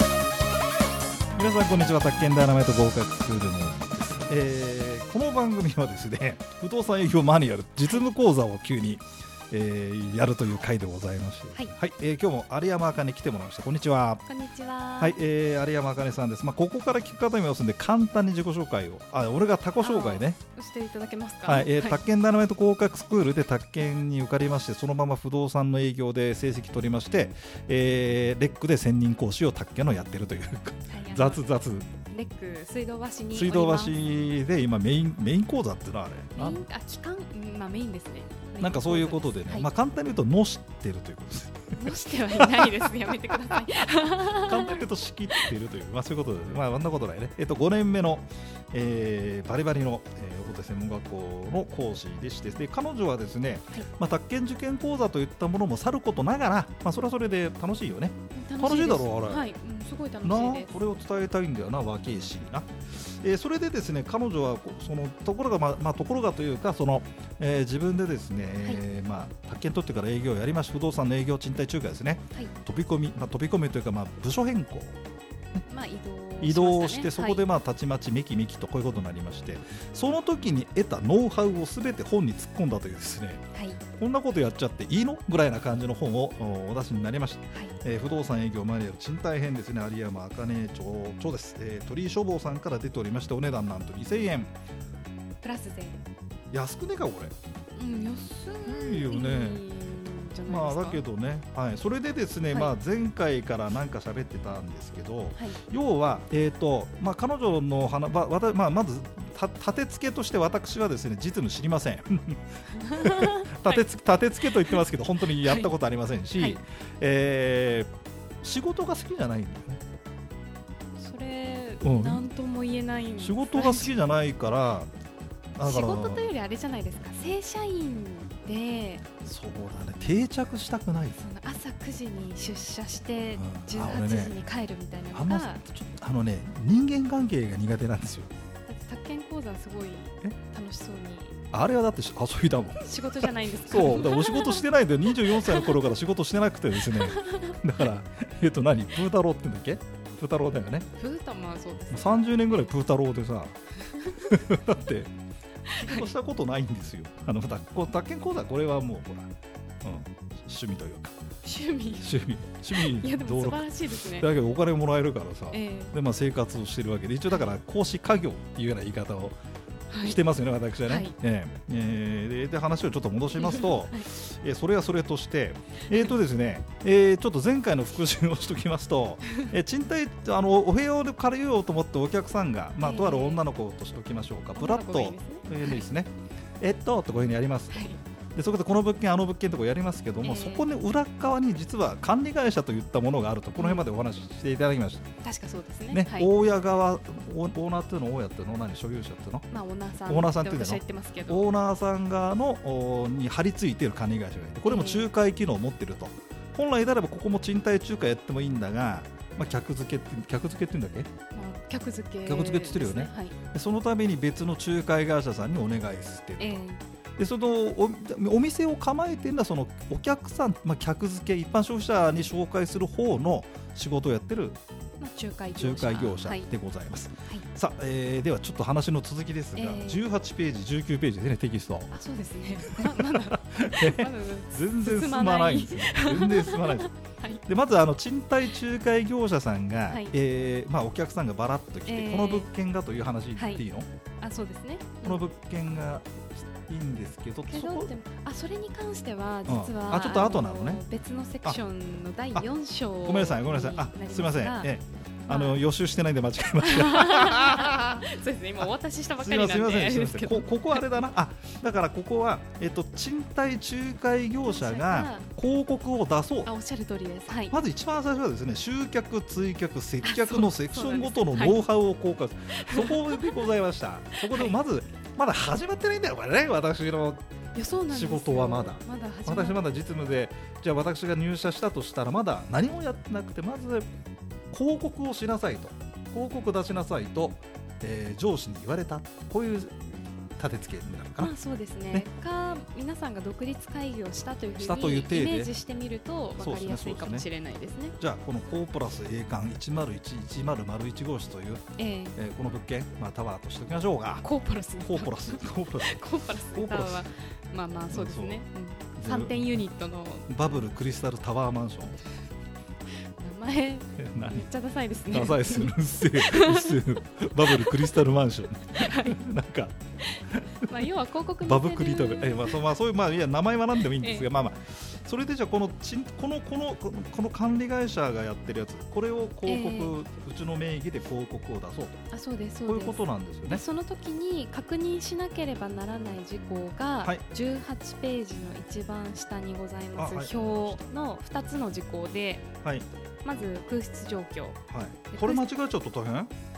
さんこんにちは宅建ダイナマイト合格スクールの、えー、この番組はですね不動産営業マニュアル実務講座を急に、えー、やるという回でございまして、はいえー今日も有山茜来てもらいましたこんにちはこんにちは。はい、えー、有山茜さんです、まあ、ここから聞く方もいますんで簡単に自己紹介をあ俺が他己紹介ねしていただけますか。はい、えーはい宅建ダイナマイト合格スクールで宅建に受かりましてそのまま不動産の営業で成績取りまして、えーレックで専任講師を宅建のやってるというはい雑雑レック水道橋におります。水道橋で今メインメイン講座っていうのはあれメイなンあ期間うんまあメインですね。なんかそういうことでね、はい、まあ簡単に言うとのしてるということです どうしてはいないです。やめてくだ さい。簡単に言うと仕切ってるというまあそういうことですまあそんなことないねえっと5年目の、えーバリバリの、えー、大手専門学校の講師でしてで彼女はですね、はいまあ宅建受験講座といったものもさることながらまあそれはそれで楽しいよね楽しいだろあれはい、うんすごい楽なしいです。これを伝えたいんだよな若いしな、えーそれでですね彼女はこそのところがまあ、まあ、ところがというかその、えー自分でですね、えーまあ宅建取ってから営業をやりました不動産の営業賃貸仲介ですねはい、飛び込み、まあ、飛び込みというかまあ部署変更まあ移動移動してしそまこしたでねまあたちまちめきめきとこういうことになりましてその時に得たノウハウをすべて本に突っ込んだというですねはい、はいこんなことやっちゃっていいのぐらいな感じの本をおお出しになりました。はいえー不動産営業マニュアル賃貸編ですね有山茜町長です、えー鳥居消防さんから出ておりましてお値段なんと2000円プラス税。安くねえかこれうん安いいいよねじゃないですか。まあだけどどね、はい、それでですね、はいまあ前回からなんか喋ってたんですけど はい要はえっ、とまあ彼女の話まあわたまあまずた立て付けとして私はですね実務知りません立てつ立て付けと言ってますけど本当にやったことありませんし、はいえー仕事が好きじゃないんだよねそれ、うんなんとも言えないんです。仕事が好きじゃないからだか仕ら事というよりあれじゃないですか正社員でそうだね定着したくないその朝9時に出社してうんあ18俺時ねに帰るみたいなあのんが、まちょあのね人間関係が苦手なんですよだって宅建講座すごいえ楽しそうにあれはだってし遊びだもん仕事じゃないんですか そうだからお仕事してないんだよ24歳の頃から仕事してなくてですねだからえっと何プー太郎って言うんだっけプー太郎だよねふうたまはそうです30年ぐらいプー太郎でさ だって仕事したことないんですよあのだこう宅建講座これはもうほら、うん、趣味というか趣味趣味趣い味やで登も素録晴らしいですねだけどお金もらえるからさ、えでまあ、生活をしてるわけで一応だから講師家業っていうような言い方をえはいしてますよね、私はね、はいええええでで話をちょっと戻しますと、はいえそれはそれとして、えーとですねえーちょっと前回の復習をしておきます と、え賃貸あのお部屋を借りようと思ってお客さんが、まあ、ええとある女の子としておきましょうか、ぶらっと、女のえ子がいいですねえいいですね、えっととこういうふうにやります、はいでそこでこの物件、あの物件とかやりますけども、ええそこの裏側に実は管理会社といったものがあると、この辺までお話ししていただきました。確かそうですねね、はい大家側オーオーナーっていうの大家っていうの何所有者っていうのまあオーナーさんオーナーさんってっいうのて私は言ってますけどオーナーさん側のおーに張り付いている管理会社がいてこれも仲介機能を持っていると、本来であればここも賃貸仲介やってもいいんだが、まあ、客付けって客付けっていうんだっけまあ客付け客付けって言ってるよねですはいでそのために別の仲介会社さんにお願いしてるえでそのおお店を構えてるのはそのお客さん、まあ、客付け一般消費者に紹介する方の仕事をやってるえまあ仲介業者仲介業者はいでございます、はいさあ、えーではちょっと話の続きですが、えー18ページ19ページですねテキストあそうですね ままだまだ全然進進ままなないいんですよ全然 進まないですはいでまずあの賃貸仲介業者さんが、はいえーまあ、お客さんがばらっと来て、えーこの物件がという話言っていいの、あそうですねこの物件がいいんですけどけそどこでもあそれに関しては実は、うんあちょっと後なのね別のセクションの第4章ごめんなさいごめんなさいあすみません、ええあのよ予習してないんで間違えました そうですね今お渡ししたばすかみりなまんせでん、すみません、すみませあれですけん、どこここあれだな、あだからここは、えっと、賃貸仲介業者が広告を出そうあ、おっしゃる通りですはい、まず一番最初はですね集客、追客、接客のセクションごとのそうなんですノウハウを公開する、そこでございました、そこでまず、まだ始まってないんだよ、これね、私の、いやそうなんですよ仕事はまだまだ始ま私るまだ実務で、じゃあ私が入社したとしたら、まだ何もやってなくて、まず広告をしなさいと、広告出しなさいと、えー上司に言われた、こういう立て付けになるかなまあ。そうですねねか皆さんが独立会議をしたというふうにしたという体イでメージしてみると分かりやすいかもしれないですね。じゃあこのコープラス栄冠101101号室という、えええーこの物件、まあ、タワーとしておきましょうがコーポラスコープラス コープラスコーポラスコープタラワスーはまあまあそうですね。うんそう三点ユニットのバブルクリスタルタワーマンション名前めっえ 何ちゃダサいですね。ダサいですよねうっせえうっせえバブルクリスタルマンションなんかまあ要は広告にバブクリととか、えまあそうまあ、そういう、まあ、いや名前は何でもいいんですが、まあまあ、それでじゃあこのちんこのこのこのこの管理会社がやってるやつこれを広告、えうちの名義で広告を出そうあそうでとすそこうういでうす。ことなんですよね。その時に確認しなければならない事項がはい18ページの一番下にございます、あはい表の2つの事項ではい、まず空室状況はい、これ間違えちゃうと大変